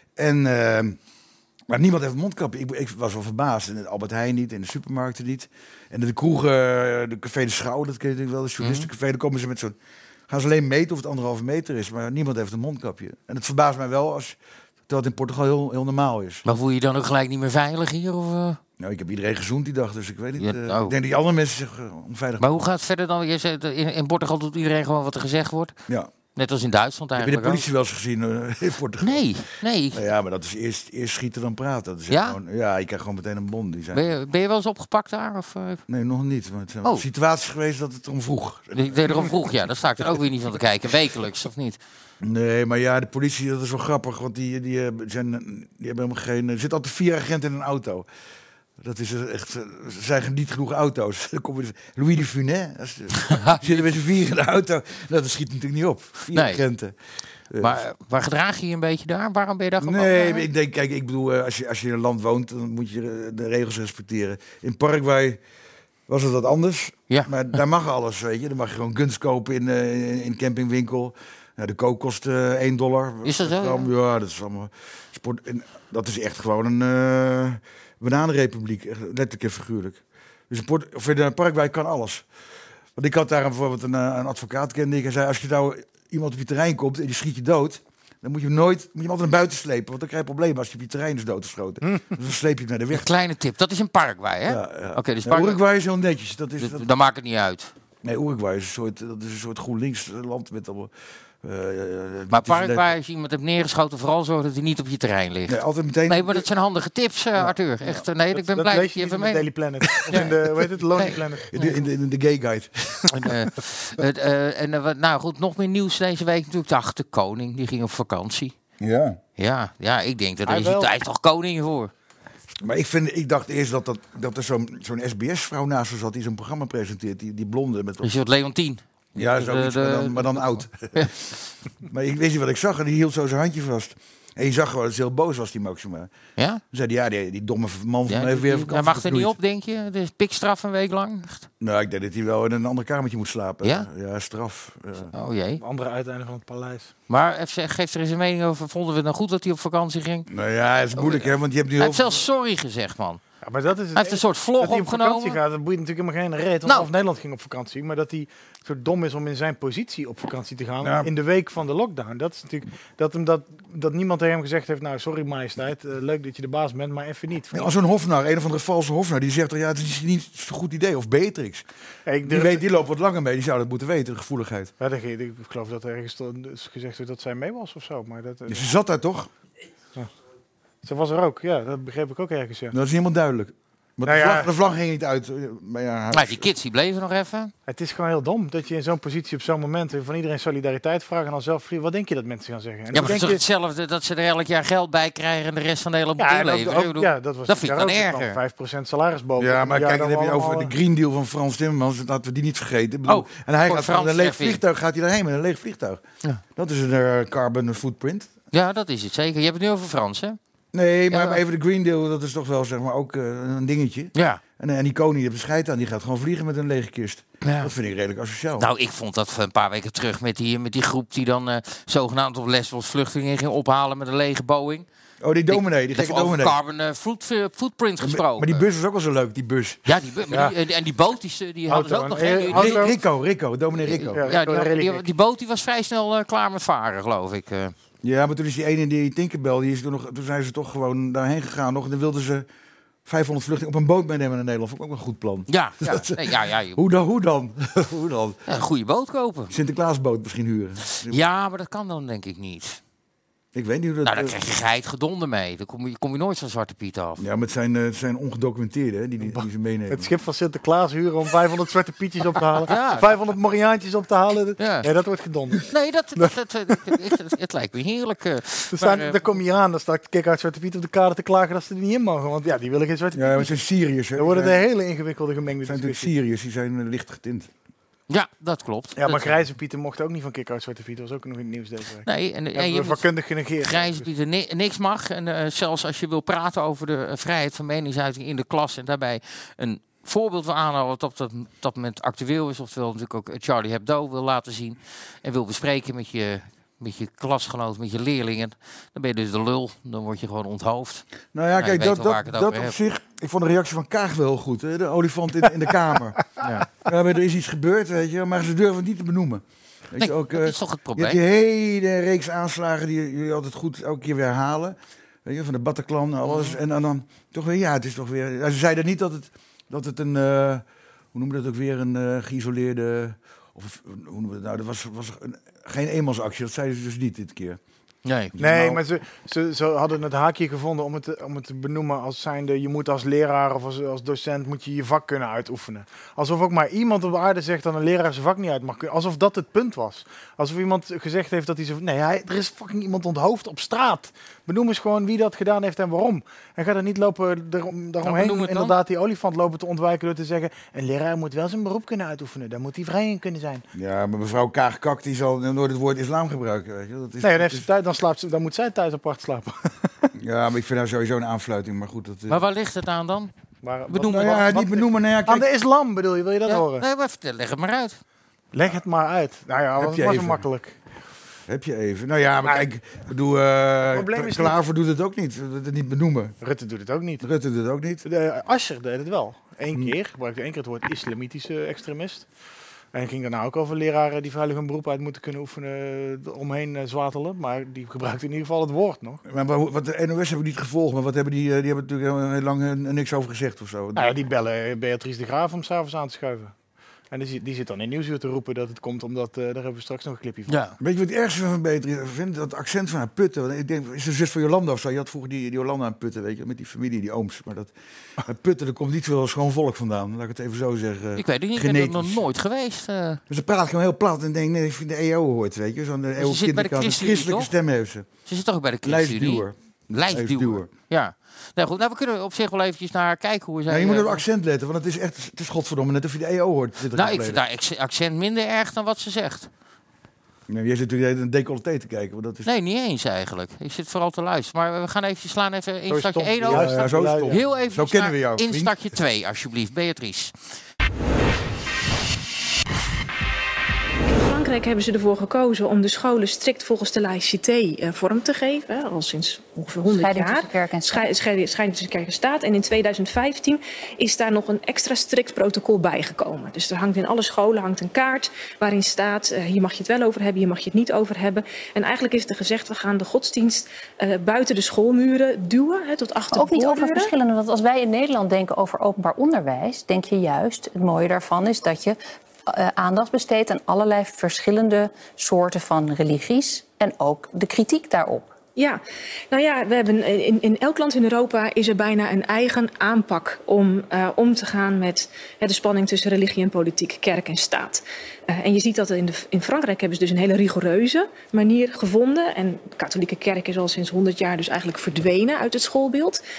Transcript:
En, eh, maar niemand heeft een mondkapje. Ik, ik was wel verbaasd. En Albert Heijn niet, in de supermarkten niet. En de kroegen, eh, de Café de Schouw, dat ken je natuurlijk wel, Mhm. de journalistencafé. Daar komen ze met zo'n... Gaan ze alleen meten of het anderhalve meter is. Maar niemand heeft een mondkapje. En het verbaast mij wel als... Terwijl het in Portugal heel, heel normaal is. maar voel je je dan ook gelijk niet meer veilig hier? Of, eh? Nou, ik heb iedereen gezoend die dag, dus ik weet niet. Ja, eh, oh. Ik denk dat die andere mensen zich eh, onveilig Maar hoe gaat het verder dan? Je zegt, eh, in, in Portugal doet iedereen gewoon wat er gezegd wordt. Ja. Net als in Duitsland Heb je de eigenlijk. politie wel eens gezien eh, in Portugal? ook. Nee, nee. Nou ja, maar dat is eerst, eerst schieten dan praten. Dat is echt Ja? Gewoon, ja, ik krijg gewoon meteen een bon. Die zijn, Ben je, ben je wel eens opgepakt daar? Of, eh? Nee, nog niet. Maar het zijn Oh. situaties geweest dat het om vroeg. Ik deed erom vroeg, ja. Daar sta ik er ook weer niet van te kijken. Wekelijks, of niet? Nee, maar ja, de politie, dat is wel grappig. Want die, die, eh, zijn, die hebben helemaal geen... Er zitten altijd vier agenten in een auto. Dat is echt... eh, Er zijn niet genoeg auto's. Dan komen dus Louis de Funès. dat is- Die zitten met z'n vier in de auto. Nou, dat schiet natuurlijk niet op. Vier Nee. agenten. Dus- Maar eh, waar gedraag je je een beetje daar? Waarom ben je daar gewoon Nee, maar ik denk, kijk, ik bedoel, eh, als je, als je in een land woont, dan moet je eh, de regels respecteren. In Paraguay was het wat anders. Ja. Maar daar mag alles, weet je. Dan mag je gewoon kunst kopen in, eh, in, in campingwinkel. Nou, de kook kost eh 1 dollar. Is dat zo, Ja, dat is allemaal... Sport, en dat is echt gewoon een eh bananenrepubliek. echt Letterlijk en figuurlijk. Dus in, Port, of in eh, Paraguay kan alles. Want ik had daar een- bijvoorbeeld een, eh, een advocaat kende ik. Hij zei, als je nou iemand op je terrein komt en die schiet je dood... dan moet je hem nooit, moet je hem altijd naar buiten slepen. Want dan krijg je problemen als je op je terrein is doodgeschoten. dus dan sleep je hem naar de Een weg. kleine tip. Dat is in Paraguay, hè? Ja, ja. Hm. Oké, dus Ja, Paraguay... Uruguay is heel netjes. Dat is, Dus dat, Dan maakt het niet uit. nee, Uruguay is een soort, dat is een soort GroenLinks land met allemaal... eh, eh, Maar het is Paraguay, als je iemand hebt neergeschoten, vooral zorg dat hij niet op je terrein ligt. net- Nee, altijd meteen... Nee, maar dat zijn handige tips, eh, Arthur. Echt, eh, nee, ik ben dat blij dat lees je niet in de even mee... Daily Planet. Of in de, hoe heet het, Lonely Nee. Planet. in de, in de, in de gay guide. En, eh, het, eh, en eh, wat- nou goed, nog meer nieuws deze week natuurlijk. Ach, de koning, die ging op vakantie. Ja. Ja, ja ik denk dat er Hij is die wel. tijd toch koning voor. Maar ik, vind, ik dacht eerst dat, dat, dat er zo'n zo'n SBS-vrouw naast me zat... die zo'n programma presenteert, die, die blonde met... Een soort Leontien. Ja, Dus, zoiets, eh, maar, de- dan, maar dan oud. maar ik wist niet wat ik zag en die hield zo zijn handje vast. En je zag gewoon dat ze heel boos was, die Maxima. Toen Ja? zei hij, ja, die, die domme man van ja ja, heeft weer vakantie hij mag er niet geknoeid. op, denk je? De pikstraf een week lang? Nou, ik denk dat hij wel in een ander kamertje moet slapen. Ja? straf. Ja. Oh jee. Andere uiteinden van het paleis. Maar FC, geef er eens een mening over. Vonden we het nou goed dat hij op vakantie ging? Nou ja, het is moeilijk, hè, want je hebt nu Oh, Hij heel heeft zelfs sorry gezegd, man. Ja, maar dat is het Hij heeft een enige. soort vlog dat hij op vakantie opgenomen. gaat, dat boeit natuurlijk helemaal geen reet. Want Nou. half Nederland ging op vakantie. Maar dat hij zo dom is om in zijn positie op vakantie te gaan Ja. in de week van de lockdown. Dat is natuurlijk dat, hem dat, dat niemand tegen hem gezegd heeft, nou sorry majesteit, eh, leuk dat je de baas bent, maar even niet. Ja, als een hofnaar, een of andere valse hofnaar, die zegt toch, ja, het is niet zo'n goed idee. Of Beatrix. Ja, ik, Die, durf- weet, die loopt wat langer mee, die zou dat moeten weten, de gevoeligheid. Ja, dat- ik geloof dat er ergens to- is gezegd werd dat zij mee was of zo. Maar dat, eh, Dus ze zat daar toch? ze was er ook, ja, dat begreep ik ook ergens. Ja. Dat is niet helemaal duidelijk. Want Nou de, ja. vlag, de vlag ging niet uit. eh, Maar ja, haar- Maar die kids die bleven nog even. Het is gewoon heel dom dat je in zo'n positie op zo'n moment van iedereen solidariteit vraagt en dan zelf vliegt. Wat denk je dat mensen gaan zeggen? En Ja, ik maar het is denk toch je- hetzelfde dat ze er elk jaar geld bij krijgen en de rest van de hele boel Ja, en ook- inleveren. ook- Ik bedoel, ja, dat was dat vind ik daar dan ook. Er erger. kwam 5% salarisboven. ja, maar Ja, kijk, dan heb je allemaal, over eh, de Green Deal van Frans Timmermans. Dat laten we die niet vergeten. Ik bedoel, Oh, en hij voor gaat Frans van een leeg treffing. vliegtuig gaat hij daarheen met een leeg vliegtuig. Ja. Dat is een eh, carbon footprint. Ja, dat is het zeker. Je hebt het nu over Frans, hè? Nee, maar Ja. even de Green Deal, dat is toch wel zeg maar ook eh, een dingetje. Ja. En, en die koning, die bescheidt aan, die gaat gewoon vliegen met een lege kist. Ja. Dat vind ik redelijk asociaal. Nou, ik vond dat een paar weken terug met die, met die groep die dan eh, zogenaamd op Lesbos vluchtelingen ging ophalen met een lege Boeing. oh, die dominee, die Dat gekke heeft over dominee. carbon eh, foot- eh, footprint gesproken. Maar die bus was ook wel zo leuk, die bus. Ja, die, bu- maar die- eh, en die boot die, ze- die hadden ze ook Auto, nog. hè? hè? Die- Auto. die- Ri- Rico, Rico, dominee Rico. Ja. Ja. Ja, dat die, red ik die, niet. die boot die was vrij snel eh, klaar met varen, geloof ik. eh. maar toen is die ene, die Tinkerbell, die is toen, nog, toen zijn ze toch gewoon daarheen gegaan. Nog, en dan wilden ze 500 vluchtelingen op een boot meenemen naar Nederland. Vond ik ook wel een goed plan. Ja, ja, nee, ja, ja, je Hoe moet dan? Hoe dan? hoe dan? een goede boot kopen. Sinterklaasboot misschien huren. Ja, maar dat kan dan denk ik niet. Ik weet niet hoe dat... Nou, dan eh, krijg je geit gedonder mee. Dan kom je, kom je nooit van Zwarte Piet af. Ja, maar het zijn, eh, het zijn ongedocumenteerden hè, die, die, die ze meenemen. Het schip van Sinterklaas huren om 500 zwarte pietjes op te halen. Ja. 500 Moriaantjes op te halen. Ja. Ja, dat wordt gedonderd. Nee, dat, dat, dat, dat- ik- het, het lijkt me heerlijk. eh. Dan, staan, Maar, eh, dan kom je hier aan, dan staat kijk uit Zwarte Piet op de kade te klagen dat ze er niet in mogen. Want ja, die willen geen Zwarte Ja, Piet. maar het zijn Syriërs. hè. dan wordt het Het een hele ingewikkelde gemengde zijn natuurlijk discussie. Syriërs, die zijn eh, licht getint. ja, dat klopt. Ja, maar Dat- Grijze Pieten mochten ook niet van kick-out Zwarte Piet. Dat was ook nog in het nieuws deze week. Nee, en, en Hebben je we moet vakkundig genegeerd. grijze Pieten ni- niks mag. En eh, zelfs als je wil praten over de eh, vrijheid van meningsuiting in de klas en daarbij een voorbeeld wil aanhouden wat op dat, dat moment actueel is, oftewel natuurlijk ook eh, Charlie Hebdo wil laten zien en wil bespreken met je, met je klasgenoot, met je leerlingen, dan ben je dus de lul, dan word je gewoon onthoofd. Nou ja, ik kijk, weet dat, wel waar dat, ik het dat over op heb. zich... Ik vond de reactie van Kaag wel heel goed. Hè? De olifant in, in de kamer. ja. maar er is iets gebeurd, weet je. Maar ze durven het niet te benoemen. Weet Nee, je, ook, dat eh, is toch het je hebt probleem? die hele reeks aanslagen die jullie altijd goed elke keer weer herhalen. Weet je, van de Bataclan en alles. Mhm. En, dan- dan toch weer, ja, het is toch weer... ja, ze zeiden niet dat het, dat het een... eh, hoe noem je dat ook weer? Een eh, geïsoleerde... Of, hoe noemen we dat nou? Dat was, was een- geen eenmansactie. Dat zeiden ze dus niet dit keer. Nee. Nee, Nou- maar ze, ze, ze hadden het haakje gevonden om het, te- om het te benoemen als zijnde... je moet als leraar of als, als docent moet je je vak kunnen uitoefenen. Alsof ook maar iemand op aarde zegt dat een leraar zijn vak niet uit mag kunnen. Alsof dat het punt was. Alsof iemand gezegd heeft dat hij zijn... Nee, hij, er is fucking iemand onthoofd op straat. Benoem eens gewoon wie dat gedaan heeft en waarom. En ga er niet lopen erom, daaromheen Nou, benoem het dan. inderdaad die olifant lopen te ontwijken... door te zeggen, een leraar moet wel zijn beroep kunnen uitoefenen. Daar moet hij vrij in kunnen zijn. Dus Ja, maar mevrouw Kaag-Kak die zal nooit het woord islam gebruiken. Weet je? wel. Dat is, Nee, dan, dat heeft ze is- thuis, dan, slaapt ze, dan moet zij thuis apart slapen. ja, maar ik vind haar sowieso een aanfluiting. Maar goed, dat is... Maar waar ligt het aan dan? Maar, wat- Benoem nou wat- ja, wat- niet benoemen. Nou ja, Aan kijk, de islam bedoel je, wil je dat Ja, horen? nee, maar vertel, leg het maar uit. Leg het maar uit. Nou ja, Heb was je maar zo even. makkelijk. heb je even. Nou ja, maar kijk, ik bedoel, eh probleem is Klaver doet het ook niet. Het niet benoemen. Rutte doet het ook niet. Rutte Hmm. doet het ook niet. De, Asscher deed het wel. Eén keer, gebruikte één keer het woord islamitische extremist. En ging daarna ook over leraren die veilig hun beroep uit moeten kunnen oefenen, eh, omheen eh, zwatelen. Maar die gebruikte in ieder geval het woord nog. Maar wat- wat de NOS hebben niet gevolgd. Maar wat hebben die, eh, die hebben natuurlijk heel- heel lang eh, niks over gezegd of zo. Nou ja, die bellen Beatrice de Graaf om s'avonds aan te schuiven. En die, zit- die zit dan in Nieuwsuur te roepen dat het komt omdat, eh, daar hebben we straks nog een clipje van. Ja. Weet je wat ik het ergste van Beatrice vind? Dat accent van haar putten. Want ik denk, is de zus van Jolanda of zo? Je had vroeger die, die Jolanda aan putten, weet je, met die familie, die ooms. Maar dat maar putten, er komt niet veel schoon volk vandaan. Laat ik het even zo zeggen. Ik weet het niet, ik ben er genetisch. nog nooit geweest. eh. Dus dan praat ik hem heel plat en denk, nee, ik vind de EO hoort, weet je. Zo'n eh, EO zit bij de kinderkant. Een ChristenUnie, christelijke toch? stem heeft ze. ze zit toch ook bij de ChristenUnie? Lijfduwer. Lijfduwer. Lijfduwer. Ja. Nou goed, nou, we kunnen op zich wel eventjes naar haar kijken hoe zij... Nou, je moet op eh, het accent letten, want het is echt, het is godverdomme net of je de EO E hoort. Nou, ik vind haar ex- accent minder erg dan wat ze zegt. Nee, jij zit natuurlijk een decolleté te kijken. want dat is... Nee, niet eens eigenlijk. Ik zit vooral te luisteren. Maar we gaan even slaan even Zo in is stadje Tom. 1 Ja, over. ja, zo is Tom. Heel even Zo iets kennen naar we jou, in vriend. stadje 2, alsjeblieft, Beatrice. In Frankrijk hebben ze ervoor gekozen om de scholen strikt volgens de laïcité eh, vorm te geven. hè, Al sinds ongeveer 100 Scheiding jaar. tussen kerk en staat. Schei- scheiding- scheiding tussen kerk en staat. En in 2015 is daar nog een extra strikt protocol bijgekomen. Dus er hangt in alle scholen hangt een kaart waarin staat... eh, hier mag je het wel over hebben, hier mag je het niet over hebben. En eigenlijk is er gezegd, we gaan de godsdienst eh, buiten de schoolmuren duwen. Hè, tot achter Maar ook de niet over voormuren. verschillende. Want als wij in Nederland denken over openbaar onderwijs, denk je juist, het mooie daarvan is dat je eh, aandacht besteedt aan allerlei verschillende soorten van religies en ook de kritiek daarop. Ja, nou ja, we hebben in, in elk land in Europa is er bijna een eigen aanpak om eh, om te gaan met hè, de spanning tussen religie en politiek, kerk en staat. Eh, en je ziet dat in, de, in Frankrijk hebben ze dus een hele rigoureuze manier gevonden. En de katholieke kerk is al sinds 100 jaar dus eigenlijk verdwenen uit het schoolbeeld.